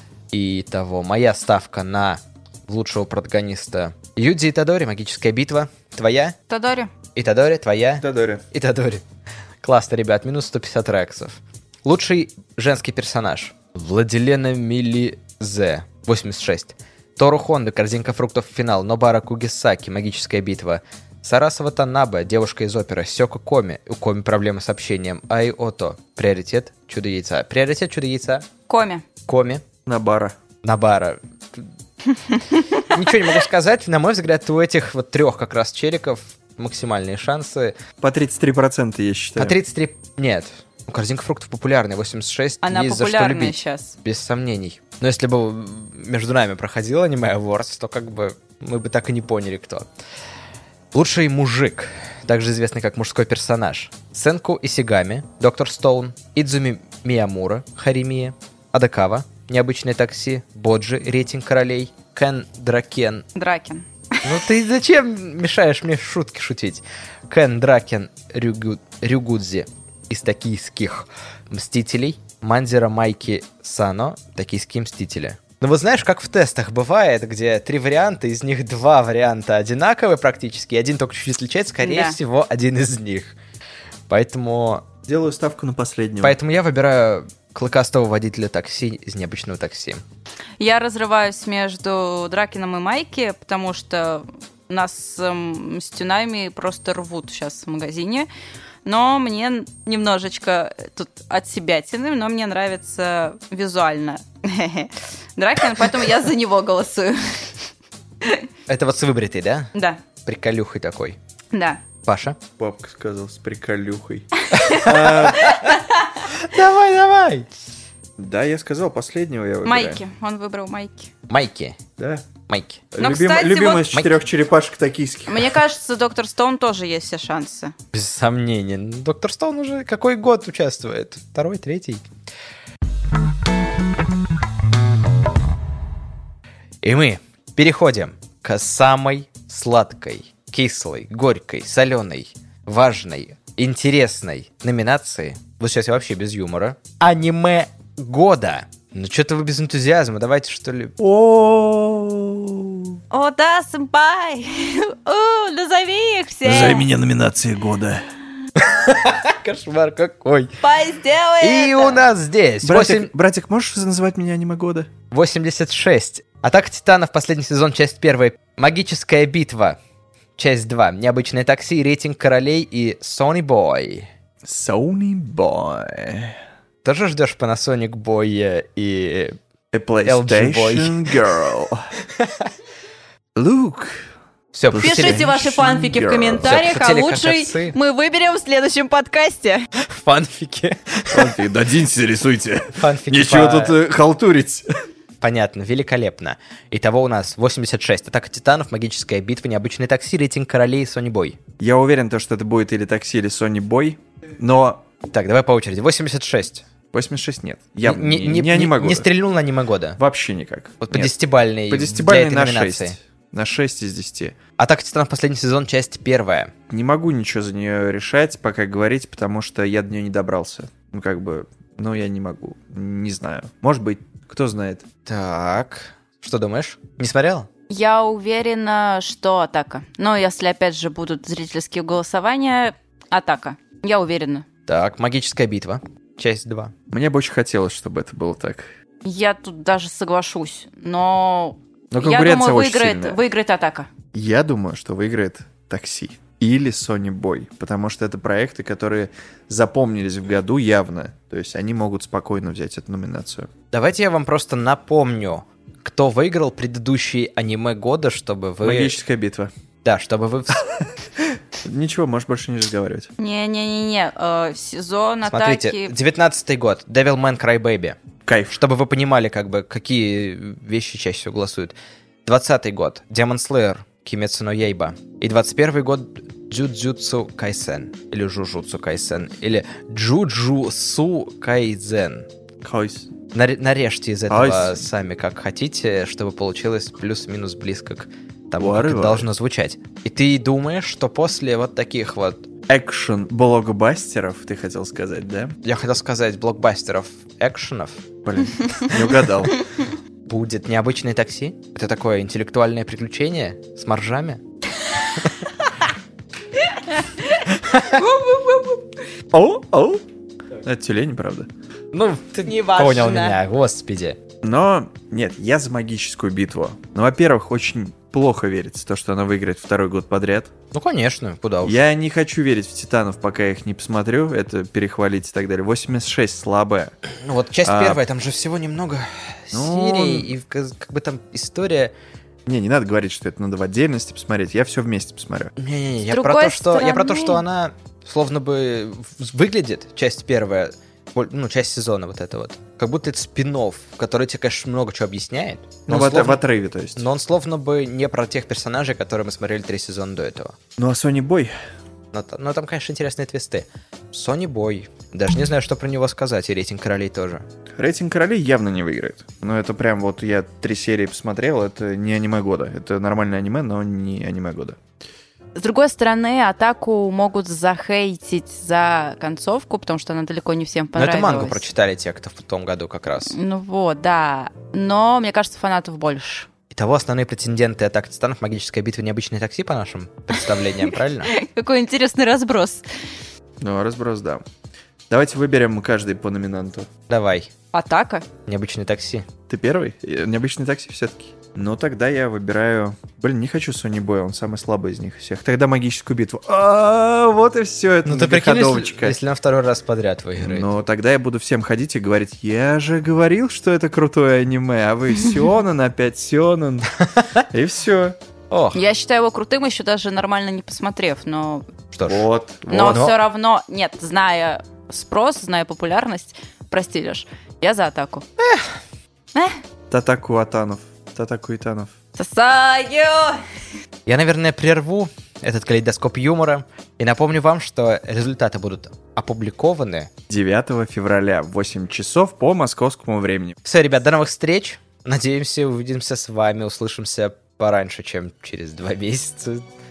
И того, моя ставка на лучшего протагониста Юдзи Итадори, Магическая битва. Твоя? Итадори. Итадори, твоя? Итадори. Итадори. Классно, ребят, минус 150 рексов. Лучший женский персонаж. Владилена Милизе, 86. Тору Хонда, корзинка фруктов, финал. Нобара Кугисаки, магическая битва. Сарасова Танаба, девушка из оперы. Сёка Коми, у Коми проблемы с общением. Ай Ото, приоритет, чудо яйца. Приоритет, чудо яйца. Коми. Коми, Набара. Набара. Ничего не могу сказать. На мой взгляд, у этих вот трех как раз челиков максимальные шансы. По 33% я считаю. По 33... Нет. Корзинка фруктов популярная, 86. Она есть за что популярная любить. сейчас. Без сомнений. Но если бы между нами проходил аниме Awards, то как бы мы бы так и не поняли, кто. Лучший мужик, также известный как мужской персонаж. Сенку Исигами, Доктор Стоун, Идзуми Миямура, Харимия, Адакава, Необычное такси, Боджи, Рейтинг королей, Кен Дракен. Дракин. Ну ты зачем мешаешь мне шутки шутить? Кен Дракен Рюгу- Рюгудзи из токийских Мстителей, Манзера Майки Сано, Токийские Мстители. Ну вот знаешь, как в тестах бывает, где три варианта, из них два варианта одинаковые практически, и один только чуть-чуть отличается, скорее Да. всего, один из них. Поэтому, Делаю ставку на последнего. поэтому я выбираю клыкастого водителя такси из необычного такси. Я разрываюсь между Дракином и Майки, потому что нас с эм, Стюнами просто рвут сейчас в магазине. Но мне немножечко тут от себя тяны, но мне нравится визуально Дракин, поэтому я за него голосую. Это вот с выбритый, да? Да, Приколюхой такой. да. Паша? Папка сказал с приколюхой. Давай, давай! Да, я сказал, последнего я выбираю. Майки, он выбрал Майки. Майки. Да. Майки. Но, Любим- кстати, любимый вот- из четырех черепашек токийских. Мне кажется, Доктор Стоун тоже есть все шансы. Без сомнения. Ну, Доктор Стоун уже какой год участвует? Второй, третий? И мы переходим к самой сладкой, кислой, горькой, соленой, важной, интересной номинации. Вот сейчас я вообще без юмора. Аниме года. Ну что-то вы без энтузиазма, давайте что ли. О, О, да, сэмпай! О, назови их все! меня номинацией года. Кошмар какой. Пай, сделай И это! у нас здесь Братик, восемь- братик, можешь называть меня аниме года? 86. Атака Титанов, последний сезон, часть первая. Магическая битва, часть 2. Необычное такси, рейтинг королей и Sony Boy. Sony Boy. Тоже ждешь Panasonic Boy и... A LG Boy. PlayStation Girl. Luke. Все, Пишите ваши фанфики в Girl. комментариях, Всё, а лучший мы выберем в следующем подкасте. фанфики. Фанфик, дадите, рисуйте. Фанфики Нечего по- тут э, халтурить. Понятно, великолепно. Итого у нас 86. Атака Титанов, Магическая битва, Необычное такси, рейтинг королей и Sony Boy. Я уверен, то, что это будет или такси, или Sony Boy, но Так, давай по очереди. 86. 86 нет. Я не, не, не, не года. не стрельнул на аниме года. Вообще никак. Вот по десятибальной По этой на номинации. 6. На 6 из 10. Атака Титанов, последний сезон, часть первая. Не могу ничего за нее решать, пока говорить, потому что я до нее не добрался. Ну, как бы, ну, я не могу. Не знаю. Может быть, кто знает. Так, что думаешь? Не смотрел? Я уверена, что атака. Но если опять же будут зрительские голосования, атака. Я уверена. Так, Магическая битва, часть 2. Мне бы очень хотелось, чтобы это было так. Я тут даже соглашусь. Но Но я думаю, выиграет, сильная. выиграет атака. Я думаю, что выиграет такси. или Sony Boy, потому что это проекты, которые запомнились в году явно. То есть они могут спокойно взять эту номинацию. Давайте я вам просто напомню, кто выиграл предыдущие аниме года, чтобы вы... Магическая битва. Да, чтобы вы... Ничего, можешь больше не разговаривать. Не-не-не-не, э, сезон Смотрите, атаки... 19 год, Devilman Crybaby. Кайф. Чтобы вы понимали, как бы, какие вещи чаще всего голосуют. 20 год, Demon Slayer, Kimetsu no Yaiba. И 21 год, Jujutsu Kaisen. Или Jujutsu Kaisen. Или Jujutsu Kaisen. Кайс. Наре- нарежьте из этого Айс. сами как хотите, чтобы получилось плюс-минус близко к тому, как Вары, это должно звучать. И ты думаешь, что после вот таких вот, Экшен блокбастеров, ты хотел сказать, да? я хотел сказать, блокбастеров, экшенов, Блин, не угадал. будет необычное такси? Это такое интеллектуальное приключение с моржами? О, о. Это тюлень, правда. Ну, ты Неважно. понял меня, господи. Но нет, я за магическую битву. Ну, во-первых, очень плохо верится в то, что она выиграет второй год подряд. Ну, конечно, куда уж. Я не хочу верить в Титанов, пока я их не посмотрю. Это перехвалить и так далее. 86 слабая. Ну, вот часть А, первая, там же всего немного ну, серий, и как, как бы там история... Не, не надо говорить, что это надо в отдельности посмотреть. Я все вместе посмотрю. Не-не-не, я про, то, что, я про то, стороны- что она словно бы выглядит, часть первая, ну, часть сезона вот это вот, как будто это спин который тебе, конечно, много чего объясняет. Ну, он в, словно- в отрыве, то есть. но он словно бы не про тех персонажей, которые мы смотрели три сезона до этого. Ну, а Sony Boy? Но, но там, конечно, интересные твисты. Сони Бой. Даже не знаю, что про него сказать, и рейтинг королей тоже. Рейтинг королей явно не выиграет. Но это прям вот я три серии посмотрел, это не аниме года. Это нормальное аниме, но не аниме года. С другой стороны, атаку могут захейтить за концовку, потому что она далеко не всем Но это понравилась. мангу прочитали те, кто в том году как раз. Ну вот, да. Но, мне кажется, фанатов больше. Итого основные претенденты Атака Титанов, Магическая битва, Необычное такси по нашим представлениям, правильно? Какой интересный разброс. Ну, разброс, да. Давайте выберем каждый по номинанту. Давай. Атака? Необычное такси. Ты первый? Необычный такси все-таки. Ну, тогда я выбираю... Блин, не хочу Sony Boy, он самый слабый из них всех. Тогда магическую битву. А, вот и все, это Ну ты прикинь, если, если на второй раз подряд выиграет. Но тогда я буду всем ходить и говорить, я же говорил, что это крутое аниме, а вы Сионан опять Сионан. И все. Ох, Я считаю его крутым, еще даже нормально не посмотрев, но... что ж. Вот. Но вот. все равно, нет, зная спрос, зная популярность, прости, Леш, я за атаку. Татаку Атанов. Татаку Итанов. Сосаю! Я, наверное, прерву этот калейдоскоп юмора и напомню вам, что результаты будут опубликованы. 9 февраля в 8 часов по московскому времени. Все, ребят, до новых встреч. Надеемся, увидимся с вами, услышимся пораньше, чем через два месяца.